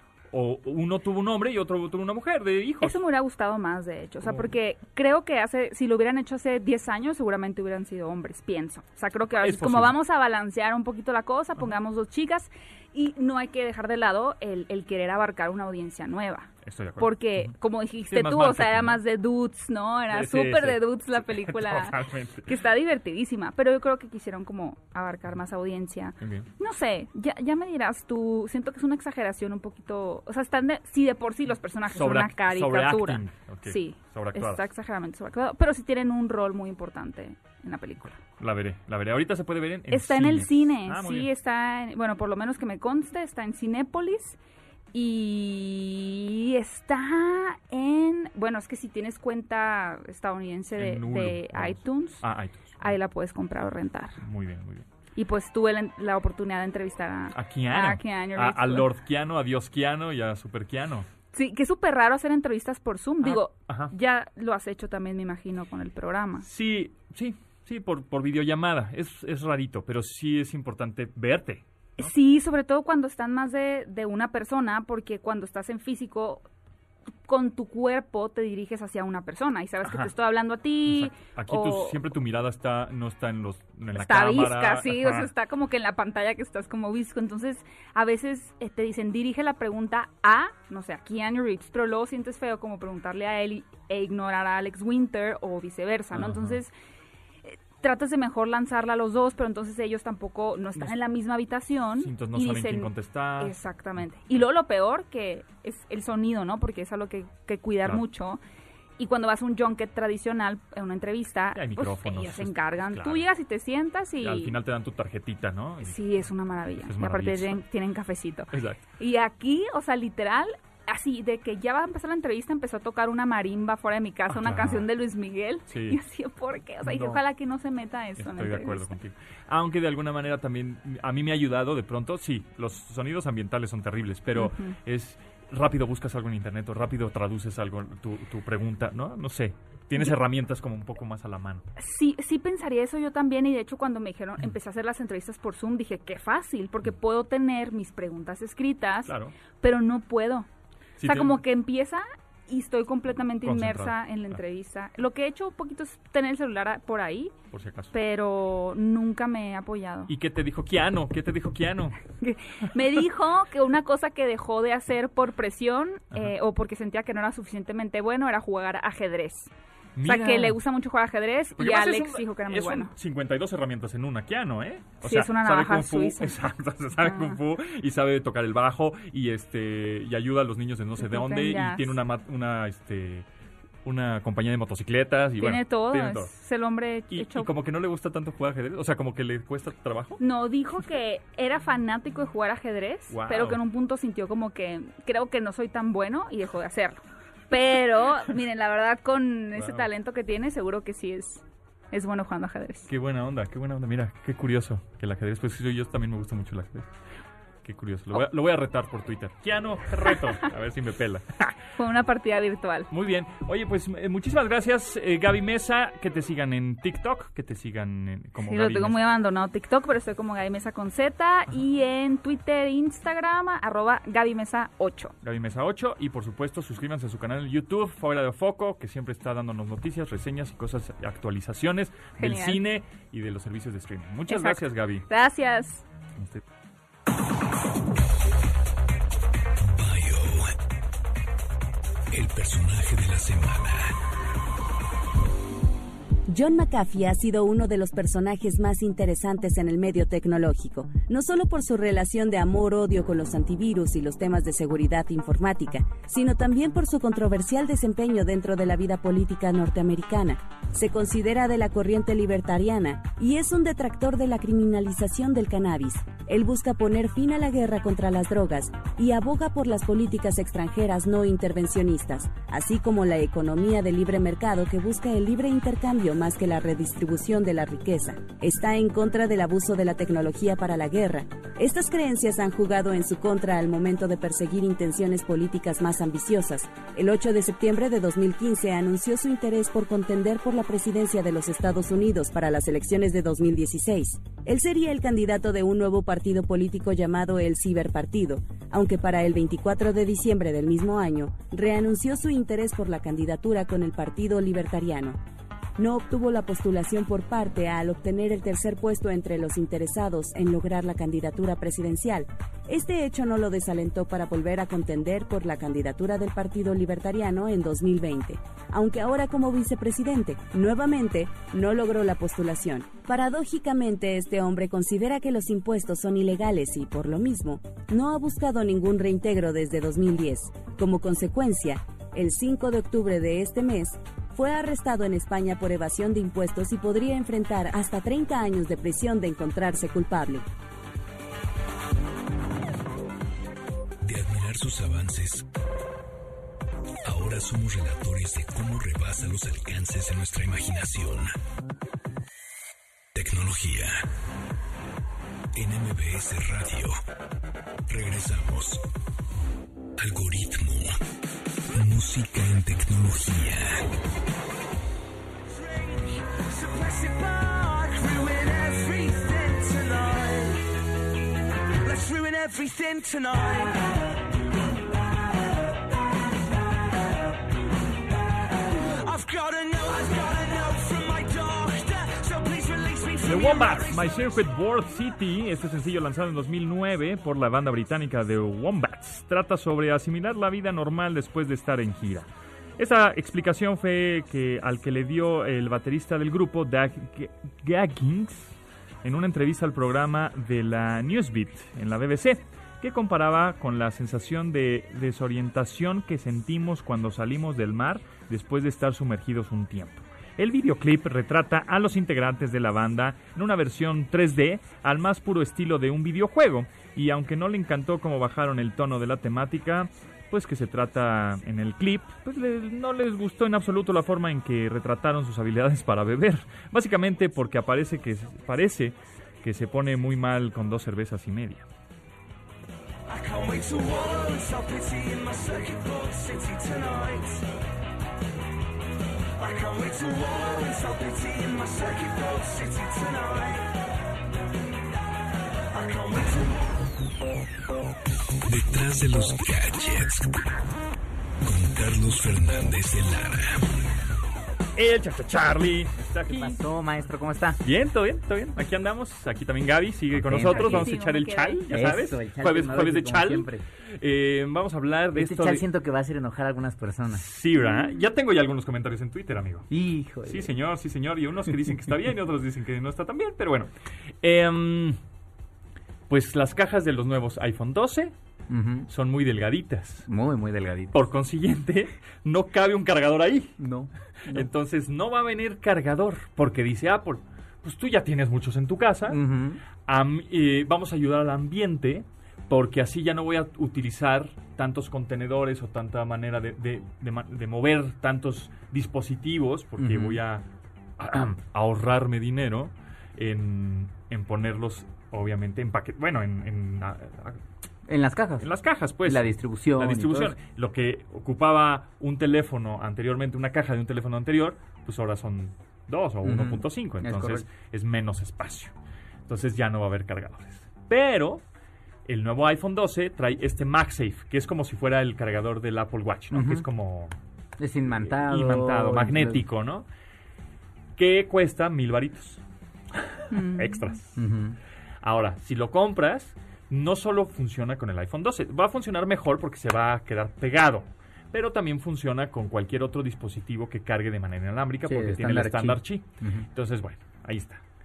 o uno tuvo un hombre y otro tuvo una mujer de hijos? Eso me hubiera gustado más, de hecho. O sea, Oh. porque creo que hace, si lo hubieran hecho hace 10 años, seguramente hubieran sido hombres, pienso. O sea, creo que como vamos a balancear un poquito la cosa, pongamos dos chicas y no hay que dejar de lado el, el querer abarcar una audiencia nueva. Estoy de acuerdo. Porque, como Sí, dijiste más tú, o sea, era más de dudes, ¿no? Era Sí, sí, súper sí. de dudes la película. Totalmente. que está divertidísima, pero yo creo que quisieron como abarcar más audiencia. No sé, ya, ya me dirás tú, siento que es una exageración un poquito, o sea, están de, si de por sí los personajes son una caricatura. Sí, está exageradamente sobreactuado, pero sí tienen un rol muy importante en la película. La veré, la veré. Ahorita se puede ver en, en está en el cine, Ah, sí, está, en- bueno, por lo menos que me conste, está en Cinépolis y está en, bueno, es que si tienes cuenta estadounidense de, En Hulu, de vamos. iTunes, Ah, iTunes. ahí la puedes comprar o rentar. Muy bien, muy bien. Y pues tuve la, la oportunidad de entrevistar a, A Keanu. a Keanu A, Reeves. a Lord Keanu, a Dios Keanu y a Super Keanu. Sí, que es súper raro hacer entrevistas por Zoom. Ah, Digo, ajá. ya lo has hecho también, me imagino, con el programa. Sí, sí, sí, por, por videollamada. Es, es rarito, pero sí es importante verte. Sí, sobre todo cuando están más de, de una persona, porque cuando estás en físico, con tu cuerpo te diriges hacia una persona y sabes que te estoy hablando a ti. Exacto. Aquí tu- o siempre tu mirada está no está en los en la está cámara. visca, sí, o sea, está como que en la pantalla que estás como visco. Entonces, a veces eh, te dicen, dirige la pregunta a, no sé, a Keanu Reeves, pero luego sientes feo como preguntarle a él y- e ignorar a Alex Winter o viceversa, ¿no? Ajá. Entonces, tratas de mejor lanzarla a los dos, pero entonces ellos tampoco no están en la misma habitación. Sí, entonces no y saben dicen, quién contestar. Exactamente. Y luego lo peor que es el sonido, ¿no? Porque es algo que, que cuidar Claro. mucho. Y cuando vas a un junket tradicional, en una entrevista, hay pues, ellos se encargan. claro. Tú llegas y te sientas y... Y al final te dan tu tarjetita, ¿no? Y- Sí, es una maravilla. Es y aparte tienen, tienen cafecito. Exacto. Y aquí, o sea, literal, así, de que ya va a empezar la entrevista, empezó a tocar una marimba fuera de mi casa, Ah, una claro. canción de Luis Miguel. Sí. Y así, ¿por qué? O sea, y No. ojalá que no se meta eso en la Estoy de acuerdo contigo. Aunque de alguna manera también a mí me ha ayudado de pronto, sí, los sonidos ambientales son terribles, pero es rápido buscas algo en internet o rápido traduces algo, tu, tu pregunta, ¿no? No sé. Tienes herramientas como un poco más a la mano. Sí, sí pensaría eso yo también y de hecho cuando me dijeron, empecé a hacer las entrevistas por Zoom, dije, qué fácil, porque puedo tener mis preguntas escritas, Claro. pero no puedo. Sí, o sea, te- como que empieza y estoy completamente inmersa en la Ah. entrevista. Lo que he hecho un poquito es tener el celular por ahí, Por si acaso. pero nunca me he apoyado. ¿Y qué te dijo Keanu? ¿Qué te dijo Keanu? Me dijo que una cosa que dejó de hacer por presión eh, o porque sentía que no era suficientemente bueno era jugar ajedrez. O sea, que le gusta mucho jugar ajedrez Porque y Alex un- dijo que era muy es un bueno. 52 herramientas en una, Keanu, ¿eh? Sí, es una sabe Kung Fu, suiza. Exacto, se sabe Ah. Kung Fu y sabe tocar el bajo y este y ayuda a los niños de no sé de dónde y tiene una una este una compañía de motocicletas y tiene, bueno, todo, tiene todo. es el hombre Y, hecho... y como que no le gusta tanto jugar ajedrez, o sea, como que le cuesta trabajo. No, dijo que era fanático de jugar ajedrez, Wow. pero que en un punto sintió como que creo que no soy tan bueno y dejó de hacerlo. Pero, miren, la verdad, con ese talento que tiene, seguro que sí es, es bueno jugando ajedrez. Qué buena onda, qué buena onda. Mira, qué curioso que el ajedrez, pues yo, yo también me gusta mucho el ajedrez. Qué curioso. Lo voy, a, lo voy a retar por Twitter. Keanu, reto. A ver si me pela. Fue una partida virtual. Muy bien. Oye, pues eh, muchísimas gracias, eh, Gaby Mesa. Que te sigan en TikTok, que te sigan en, como Sí, lo Gaby tengo Mesa. muy abandonado TikTok, pero estoy como Gaby Mesa con Z y en Twitter e Instagram, arroba Gaby Mesa 8. Gaby Mesa 8 y por supuesto suscríbanse a su canal en YouTube, Fuera de Foco, que siempre está dándonos noticias, reseñas y cosas, actualizaciones del cine y de los servicios de streaming. Muchas Exacto. gracias, Gaby. Gracias. Este- El personaje de la semana. John McAfee ha sido uno de los personajes más interesantes en el medio tecnológico, no solo por su relación de amor-odio con los antivirus y los temas de seguridad informática, sino también por su controversial desempeño dentro de la vida política norteamericana. Se considera de la corriente libertariana y es un detractor de la criminalización del cannabis. Él busca poner fin a la guerra contra las drogas y aboga por las políticas extranjeras no intervencionistas, así como la economía de libre mercado que busca el libre intercambio más que la redistribución de la riqueza. Está en contra del abuso de la tecnología para la guerra. Estas creencias han jugado en su contra al momento de perseguir intenciones políticas más ambiciosas. El 8 de septiembre de 2015 anunció su interés por contender por la presidencia de los Estados Unidos para las elecciones de 2016. Él sería el candidato de un nuevo partido político llamado el Ciberpartido, aunque para el 24 de diciembre del mismo año reanunció su interés por la candidatura con el Partido Libertariano. No obtuvo la postulación por parte al obtener el tercer puesto entre los interesados en lograr la candidatura presidencial. Este hecho no lo desalentó para volver a contender por la candidatura del Partido Libertariano en 2020, aunque ahora como vicepresidente, nuevamente no logró la postulación. Paradójicamente, este hombre considera que los impuestos son ilegales y, por lo mismo, no ha buscado ningún reintegro desde 2010. Como consecuencia, el 5 de octubre de este mes, fue arrestado en España por evasión de impuestos y podría enfrentar hasta 30 años de prisión de encontrarse culpable. De admirar sus avances, ahora somos relatores de cómo rebasa los alcances de nuestra imaginación. Tecnología. En MBS Radio. Regresamos. Algoritmo. Música en tecnología. The Wombats. My Circuit World City, este sencillo lanzado en 2009 por la banda británica The Wombats, trata sobre asimilar la vida normal después de estar en gira. Esa explicación fue que al que le dio el baterista del grupo, Doug Gaggins, en una entrevista al programa de la Newsbeat en la BBC, que comparaba con la sensación de desorientación que sentimos cuando salimos del mar después de estar sumergidos un tiempo. El videoclip retrata a los integrantes de la banda en una versión 3D al más puro estilo de un videojuego, y aunque no le encantó cómo bajaron el tono de la temática, pues que se trata en el clip, pues no les gustó en absoluto la forma en que retrataron sus habilidades para beber, básicamente porque aparece que, parece que se pone muy mal con dos cervezas y media. I can't wait to wallow in self-pity in my circuit board city tonight. I can't wait Detrás de los gadgets. Con Carlos Fernández de Lara. El Chacha Charlie está ¿Qué aquí. pasó, maestro? ¿Cómo está? Bien, todo bien, todo bien. Aquí andamos. Aquí también Gaby sigue con nosotros. Vamos a aquí. echar el chal, ya Eso, sabes. el chal Jueves, de chal. Eh, vamos a hablar de Este esto. chal de- siento que va a hacer enojar a algunas personas. Sí, ¿verdad? Ya tengo ya algunos comentarios en Twitter, amigo. Hijo. Sí, señor, sí, señor. Y unos que dicen que está bien y otros dicen que no está tan bien, pero bueno. Em, pues las cajas de los nuevos iPhone 12 Son muy delgaditas. Muy, muy delgadito. Por consiguiente, no cabe un cargador ahí. No. Entonces no va a venir cargador, porque dice Apple, pues tú ya tienes muchos en tu casa, am- eh, vamos a ayudar al ambiente, porque así ya no voy a utilizar tantos contenedores o tanta manera de, de- de ma- de mover tantos dispositivos, porque voy a, a ahorrarme dinero en, en ponerlos, obviamente, en paquete, bueno, en, en, a- a- En las cajas. en las cajas, pues. la distribución. La distribución. Lo que ocupaba un teléfono anteriormente, una caja de un teléfono anterior, pues ahora son 2 o Ujú. 1.5. Es Entonces correcto. es menos espacio. Entonces ya no va a haber cargadores. Pero el nuevo iPhone 12 trae este MagSafe, que es como si fuera el cargador del Apple Watch, ¿no? Que es como Es imantado. imantado, magnético, ¿no? Que cuesta mil varitos Mm. extras. Ahora, si lo compras, no solo funciona con el iPhone 12, va a funcionar mejor porque se va a quedar pegado, pero también funciona con cualquier otro dispositivo que cargue de manera inalámrica Sí, porque tiene el estándar. Ujú. Entonces, bueno, ahí está.